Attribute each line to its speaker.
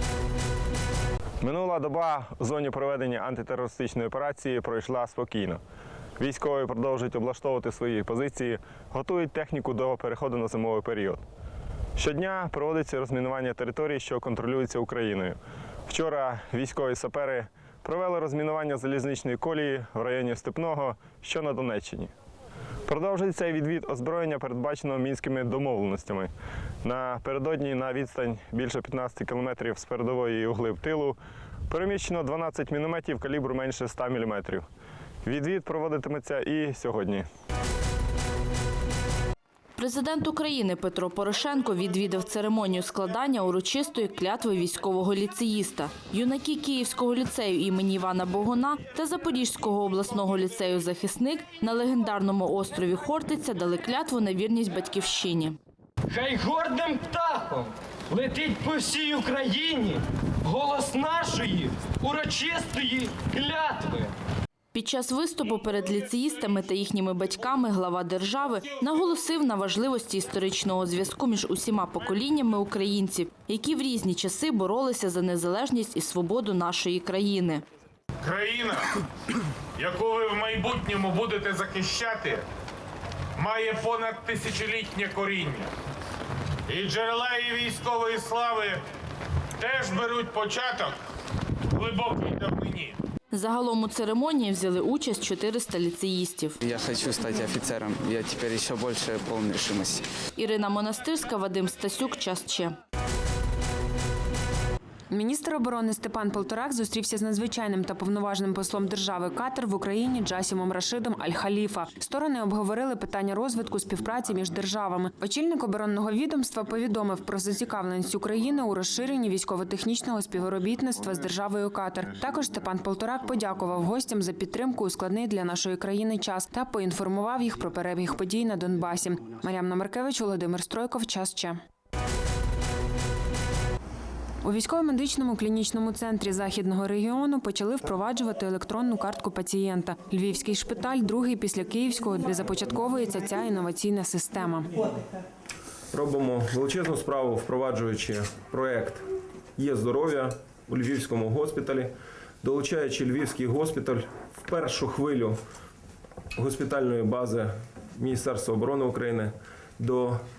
Speaker 1: Минула доба в зоні проведення антитерористичної операції пройшла спокійно. Військові продовжують облаштовувати свої позиції, готують техніку до переходу на зимовий період. Щодня проводиться розмінування територій, що контролюються Україною. Вчора військові сапери провели розмінування залізничної колії в районі Степного, що на Донеччині. Продовжується відвід озброєння, передбаченого мінськими домовленостями. Напередодні на відстань більше 15 кілометрів з передової углиб тилу переміщено 12 мінометів калібру менше 100 мм. Відвід проводитиметься і сьогодні.
Speaker 2: Президент України Петро Порошенко відвідав церемонію складання урочистої клятви військового ліцеїста. Юнаки Київського ліцею імені Івана Богуна та Запорізького обласного ліцею Захисник на легендарному острові Хортиця дали клятву на вірність батьківщині.
Speaker 3: Хай гордим птахом летить по всій Україні голос нашої урочистої клятви.
Speaker 2: Під час виступу перед ліцеїстами та їхніми батьками глава держави наголосив на важливості історичного зв'язку між усіма поколіннями українців, які в різні часи боролися за незалежність і свободу нашої країни.
Speaker 4: Країна, яку ви в майбутньому будете захищати, має понад тисячолітнє коріння. І джерела її військової слави теж беруть початок глибокій давнині.
Speaker 2: Загалом у церемонії взяли участь 400 ліцеїстів.
Speaker 5: Я хочу стати офіцером. Я тепер ще більше полной.
Speaker 2: Ірина Монастирська, Вадим Стасюк, час ще.
Speaker 6: Міністр оборони Степан Полторак зустрівся з надзвичайним та повноважним послом держави Катар в Україні Джасімом Рашидом Аль-Халіфа. Сторони обговорили питання розвитку співпраці між державами. Очільник оборонного відомства повідомив про зацікавленість України у розширенні військово-технічного співробітництва з державою Катар. Також Степан Полторак подякував гостям за підтримку у складний для нашої країни час та поінформував їх про перебіг подій на Донбасі. Мар'ям Маркевич, Володимир Стройков. Час ще. У військово-медичному клінічному центрі західного регіону почали впроваджувати електронну картку пацієнта. Львівський шпиталь, другий після Київського, де започатковується ця інноваційна система.
Speaker 7: Робимо величезну справу, впроваджуючи проект Є здоров'я у Львівському госпіталі, долучаючи Львівський госпіталь в першу хвилю госпітальної бази Міністерства оборони України до